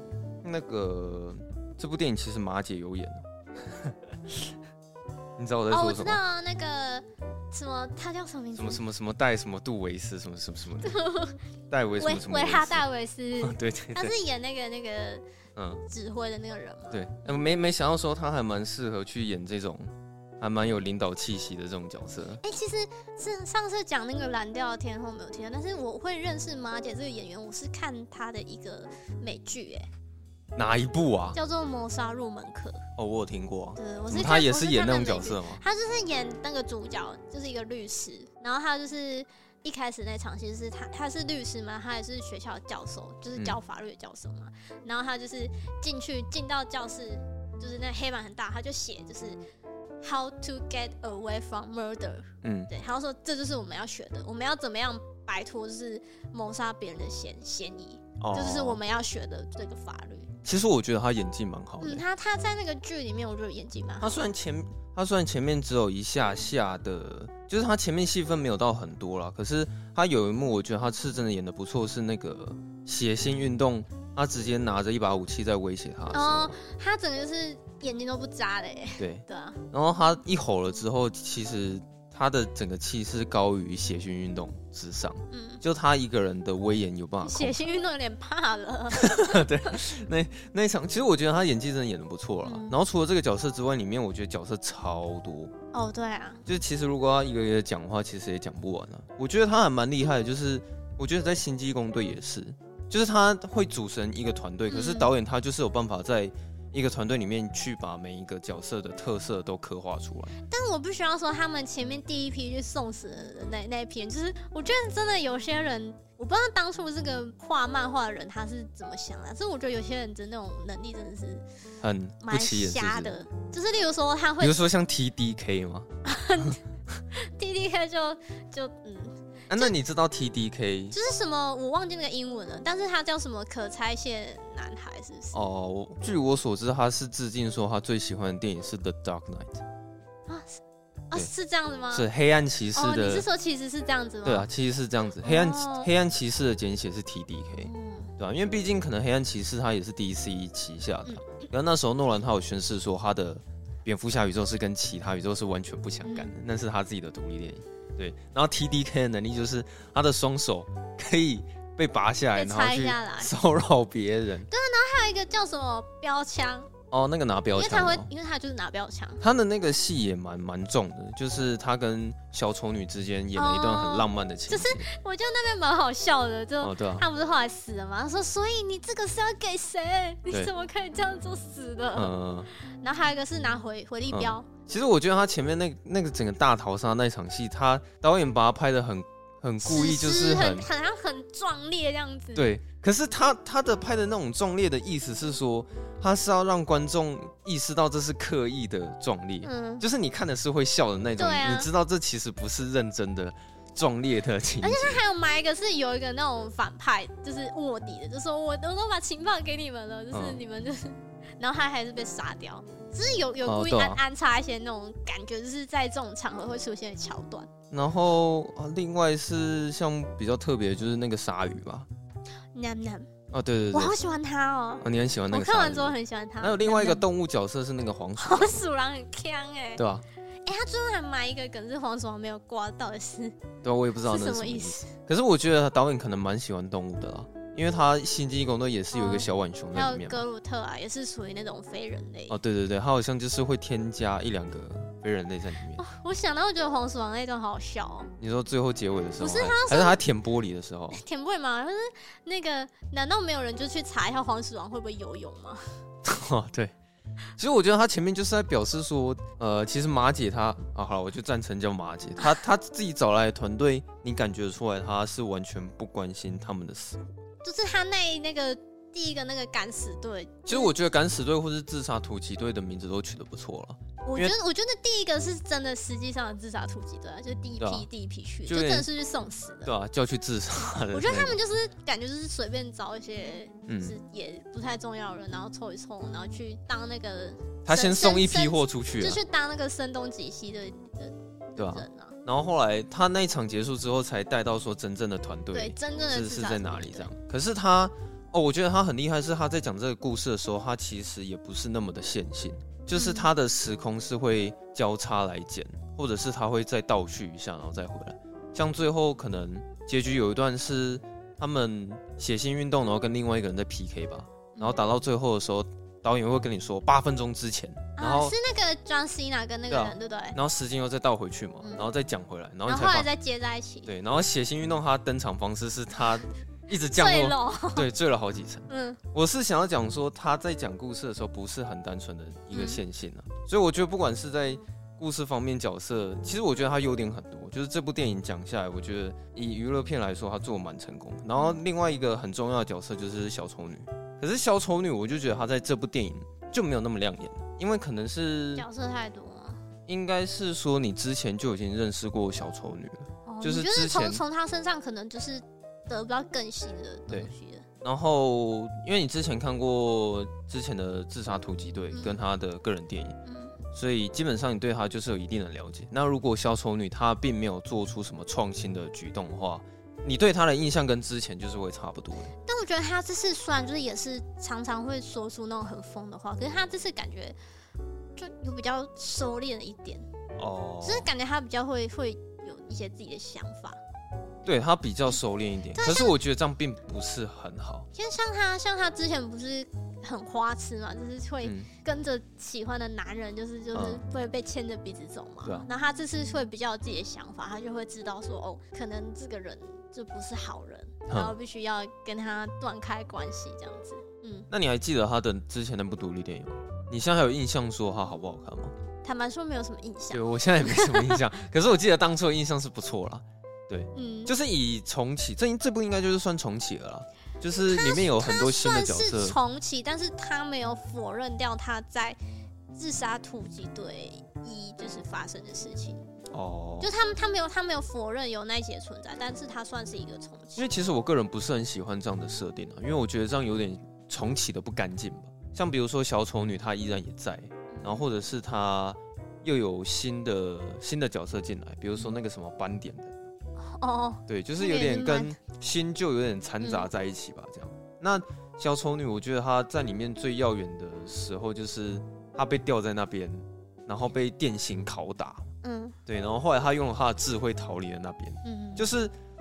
那个这部电影其实马姐有演哦， 你知道我在哦，说我什知么？道啊，那个什么，他叫什么名字？什么什么什么戴什么杜维斯什么什么什么的 戴维什维么什么维维哈斯大维 斯，对哦对他对，是演那个那个嗯，指挥的那个人吗？对，呃没没想到说他还蛮适合去演这种还蛮有领导气息的这种角色。哎、其实是上次讲那个蓝调的天后没有提到，但是我会认识马姐这个演员，我是看她的一个美剧，哎，哪一部啊？叫做《谋杀入门课》。哦，我有听过、啊。对，我嗯是看他也我是演看那她种的角美剧色吗？他就是演那个主角，就是一个律师，然后他就是一开始那场戏就是他他是律师嘛，他也是学校教授，就是教法律的教授嘛，然后他就是进去进到教室，就是那黑板很大，他就写就是 how to get away from murder，嗯，对，他说这就是我们要学的，我们要怎么样摆脱就是谋杀别人的嫌嫌疑，哦这就是我们要学的这个法律。其实我觉得他演技蛮好的、嗯，他他在那个剧里面，我觉得演技蛮好他虽然前他虽然前面只有一下下的，就是他前面戏份没有到很多啦，可是他有一幕我觉得他是真的演的不错，是那个血腥运动，他直接拿着一把武器在威胁他的时候，哦他整个就是眼睛都不眨的耶，对，对啊。然后他一吼了之后，其实他的整个气势高于血腥运动之上，嗯，就他一个人的威严有办法控血制。腥运动有点怕了。 那一场其实我觉得他演技真的演的不错啦。嗯然后除了这个角色之外，里面我觉得角色超多，哦，对啊，就是其实如果要一个一个讲的话，其实也讲不完啊。我觉得他还蛮厉害的，就是我觉得在《星际异攻队》也是，就是他会组成一个团队，嗯可是导演他就是有办法在一个团队里面去把每一个角色的特色都刻画出来。但是我必须要说，他们前面第一批去送死的那那一批人，就是我觉得真的有些人，我不知道当初这个画漫画的人他是怎么想的，啊但是我觉得有些人的那种能力真的是很不蛮起眼，是不瞎是？的。就是例如说他比会如说像 T D K 吗？ T D K 就就嗯，啊，那你知道 T D K？就是什么我忘记那个英文了，但是他叫什么可拆卸男孩是不是？哦，我据我所知，他是致敬说他最喜欢的电影是《The Dark Knight 啊是啊对是这样子吗》，？是黑暗骑士哦，你的。是说其实是这样子吗？对啊，，其实是这样子。黑暗、哦黑暗骑士的简写是 T D K。嗯对啊，因为毕竟可能黑暗骑士它也是 DC 旗下的啊，嗯然后那时候诺兰他有宣誓说他的蝙蝠侠宇宙是跟其他宇宙是完全不相嗯干的，那是他自己的独立电影。对，然后 TDK 的能力就是他的双手可以被拔下来，被然后拆去下来骚扰别人。还有一个叫什么标枪，哦，那个拿标因为他枪、会哦，，因为他就是拿标枪， 他的那个戏也蛮蛮重的，就是他跟小丑女之间演了一段很浪漫的情哦节。我觉得那边蛮好笑的，就。哦，对啊，他不是后来死了吗？他说，所以你这个是要给谁？你对怎么可以这样做死的？嗯、呃。然后还有一个是拿回回力镖，其实我觉得他前面那那个整个大逃杀那一场戏，他导演把他拍的很很故意，就史诗是很很好像很壮烈这样子。，对。可是他他的拍的那种壮烈的意思是说，他是要让观众意识到这是刻意的壮烈，嗯，就是你看的是会笑的那种，对啊你知道这其实不是认真的壮烈的情节。还有埋一个是有一个那种反派，就是卧底的，就说我我都把情报给你们了，就是嗯你们就是，然后他还是被杀掉，就是有有哦故意对安、啊安插一些那种感觉，就是在这种场合会出现的桥段。然后、啊、另外是像比较特别的就是那个鲨鱼吧， nam nam，哦对对我对，好喜欢他哦啊、。你很喜欢那我个鲨看鱼。完之后很喜欢他。还有另外一个真的动物角色是那个 黄鼠，黄鼠狼很强哎、欸，对吧、哎、他最后还埋一个梗，是黄鼠狼没有挂，到底是对啊，我也不知道是那是什什么么意意思？思。可是我觉得导演可能蛮喜欢动物的啦，因为他《星际异攻队》也是有一个小浣熊哦还在里有面嘛。格鲁特啊，也是属于那种非人类。哦，对对对，他好像就是会添加一两个非人类在里面。我想到，我觉得黄鼠狼那段好好笑哦。你说最后结尾的时候不还，是还是他舔玻璃的时候， 田不会吗？就是那个，难道没有人就去查一下黄鼠狼会不会游泳吗？哦，对。其实我觉得他前面就是在表示说，呃，其实马姐她啊，好了，我就赞成叫马姐，她她自己找来的团队，你感觉出来她是完全不关心他们的死。就是他那那个第一个那个敢死队，其实我觉得敢死队或是自杀突击队的名字都取得不错了，我因为觉得，我觉得第一个是真的，实际上的自杀突击队啊，就是第一对啊批第一批去，就就有真点的是去送死的。对啊，就要去自杀的那种。我觉得他们就是感觉就是随便找一些，就嗯，是也不太重要的人，然后凑一凑，然后去当那个，他先送一生批货出去就啊，去当那个声东击西的的对啊。人啊。然后后来他那一场结束之后，才带到说真正的团对，队真正的是自是杀在突哪击里队这样。可是他哦，我觉得他很厉害，是他在讲这个故事的时候，他其实也不是那么的线性，就是嗯他的时空是会交叉来剪，或者是他会再倒叙一下，然后再回来。像最后可能结局有一段是他们血腥运动，然后跟另外一个人在 PK 吧，然后打到最后的时候，导演会跟你说八分钟之前，然啊，后是那个 John Cena 跟那对个啊人对不对？然后时间又再倒回去嘛，嗯然后再讲回来，然然后你后才后发来再接在一起，对，然后血腥运动他登场方式是他一直降坠落，楼， 对，坠了好几层。嗯，我是想要讲说，他在讲故事的时候不是很单纯的一个线性啊，嗯所以我觉得不管是在故事方面、角色，其实我觉得他优点很多。就是这部电影讲下来，我觉得以娱乐片来说，他做得蛮成功的。然后另外一个很重要的角色就是小丑女，可是小丑女我就觉得她在这部电影就没有那么亮眼，因为可能是角色太多了。应该是说你之前就已经认识过小丑女了。哦，就是你就是之前从从他身上可能就是得不到更新的东西了。然后，因为你之前看过之前的《自杀突击队嗯》跟他的个人电影，嗯，所以基本上你对他就是有一定的了解。那如果小丑女她并没有做出什么创新的举动的话，你对她的印象跟之前就是会差不多的。但我觉得他这次虽然就是也是常常会说出那种很疯的话，可是他这次感觉就有比较收敛了一点，哦就是感觉他比较会会有一些自己的想法。对她比较收敛一点，对可是我觉得这样并不是很好。因为像他像他之前不是很花痴嘛，就是会嗯，跟着喜欢的男人，就是就是嗯会被牵着鼻子走嘛。对啊然后他这次会比较有自己的想法，他就会知道说，哦，可能这个人就不是好人，哼然后必须要跟他断开关系这样子。嗯，那你还记得她的之前那部独立电影吗？你现在还有印象说她好不好看吗？坦白说没有什么印象对。我现在也没什么印象，可是我记得当初的印象是不错啦。嗯，就是以重启，这这部应该就是算重启了啦，就是里面有很多新的算角是色，重启，但是他没有否认掉他在自杀突击队一就是发生的事情，哦就。他们他没有他没有否认有那一节存在，但是他算是一个重因启为。其实我个人不是很喜欢这样的设定啊，因为我觉得这样有点重启的不干净吧。像比如说小丑女她依然也在，然后或者是她又有新的新的角色进来，比如说那个什么斑点的，哦，对，就是那个有也点是嗯跟蛮新旧有点掺杂在一起吧，这样。那小丑女，我觉得她在里面最耀眼的时候，就是她被吊在那边，然后被电刑拷打，嗯对，然后后来她用了她的智慧逃离了那边。嗯，就是